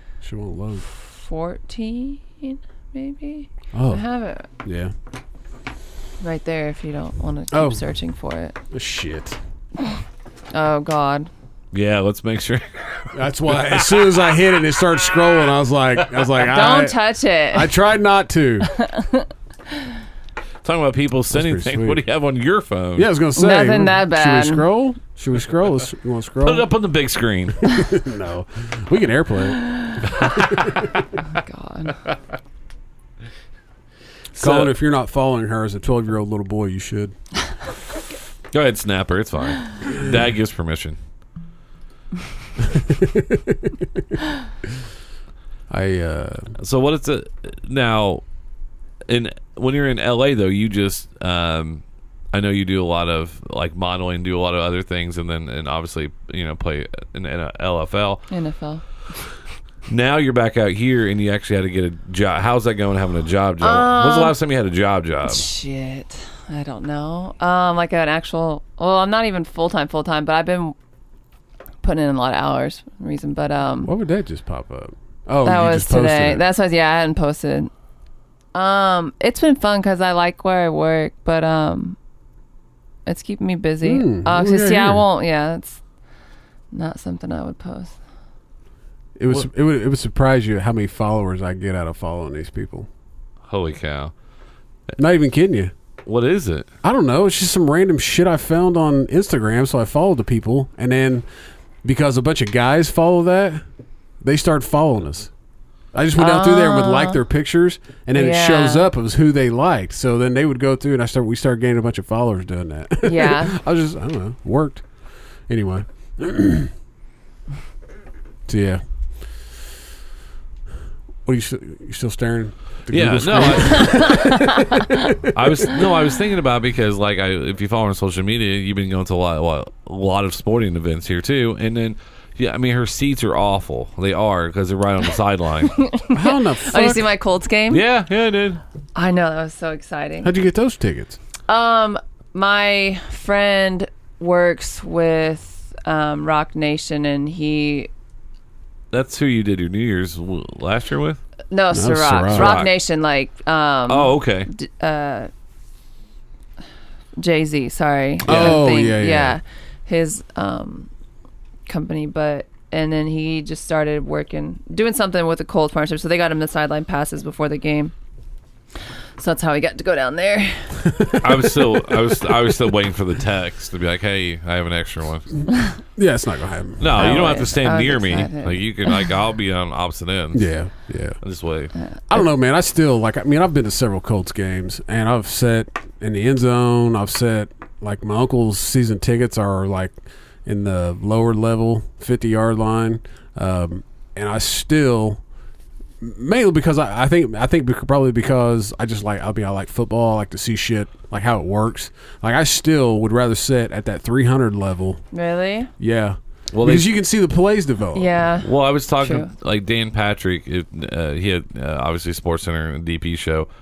She won't load. fourteen maybe. I Oh, have it yeah. right there if you don't want to keep Oh. searching for it. Shit. Oh God. Yeah, let's make sure. That's why. As soon as I hit it, it started scrolling. I was like, I was like, Don't I, touch it. I tried not to. Talking about people sending pretty things. What do sweet. you have on your phone? Yeah, I was gonna say Nothing that bad. Should we scroll? Should we scroll? Let's- You want to scroll? Put it up on the big screen. No, we can airplay. it. God. Colin, if you're not following her as a 12 year old little boy, you should. Go ahead, snapper. It's fine. Dad gives permission. I uh, So what is it now? In when you're in LA though, you just um, I know you do a lot of like modeling, do a lot of other things, and then and obviously you know play in, in LFL. NFL. Now you're back out here, and you actually had to get a job. How's that going? Having a job job. When's the last time you had a job job? Shit. I don't know. Um, like an actual. Well, I'm not even full time, full time, but I've been putting in a lot of hours. for the Reason, but um, why would that just pop up? Oh, that you was just posted today. it. That's was yeah. I hadn't posted. Um, it's been fun because I like where I work, but um, it's keeping me busy. Hmm, uh, what we 'cause, got yeah, I here? won't. Yeah, it's not something I would post. it was it would it would surprise you how many followers I get out of following these people. Holy cow! Not even kidding you. What is it? I don't know. It's just some random shit I found on Instagram, so I followed the people, and then because a bunch of guys follow that, they started following us. I just went down through there and would like their pictures, and then Ah. Yeah. it shows up as who they liked. So then they would go through, and I start we started gaining a bunch of followers doing that. Yeah. I was just I don't know worked anyway. so yeah. What are you, st- you still staring? at the Yeah, Google no. screen? I, I was no, I was thinking about it because like I, if you follow her on social media, you've been going to a lot, lot, a lot of sporting events here too, and then. Yeah, I mean her seats are awful. They are because they're right on the sideline. How in the Oh, you fuck? see my Colts game? yeah, yeah, I did. I know that was so exciting. How'd you get those tickets? Um, my friend works with um, Rock Nation, and he That's who you did your New Year's w- last year with. no, Ciroc. Ciroc. Rock Nation, like um, Oh, okay. d- uh, Jay Z. Sorry, Oh, Thing. yeah, yeah. his um company, but. And then he just started working, doing something with the Colts partnership. So they got him the sideline passes before the game. So that's how he got to go down there. I was still, I was, I was still waiting for the text to be like, "Hey, I have an extra one." Yeah, it's not gonna happen. No, I you don't would- have to I stand would near me. think so, I think. Like you can, like I'll be on opposite ends. Yeah, yeah. This way. I don't know, man. I still like. I mean, I've been to several Colts games, and I've sat in the end zone. I've sat like my uncle's season tickets are like in the lower level, fifty yard line, um, and I still mainly because I, I think I think bec- probably because I just like I mean I like football. I like to see shit like how it works. Like I still would rather sit at that three hundred level. Really? Yeah. Well, because they- you can see the plays develop. Yeah. Well, I was talking True. like Dan Patrick. It, uh, he had uh, obviously Sports Center and DP show.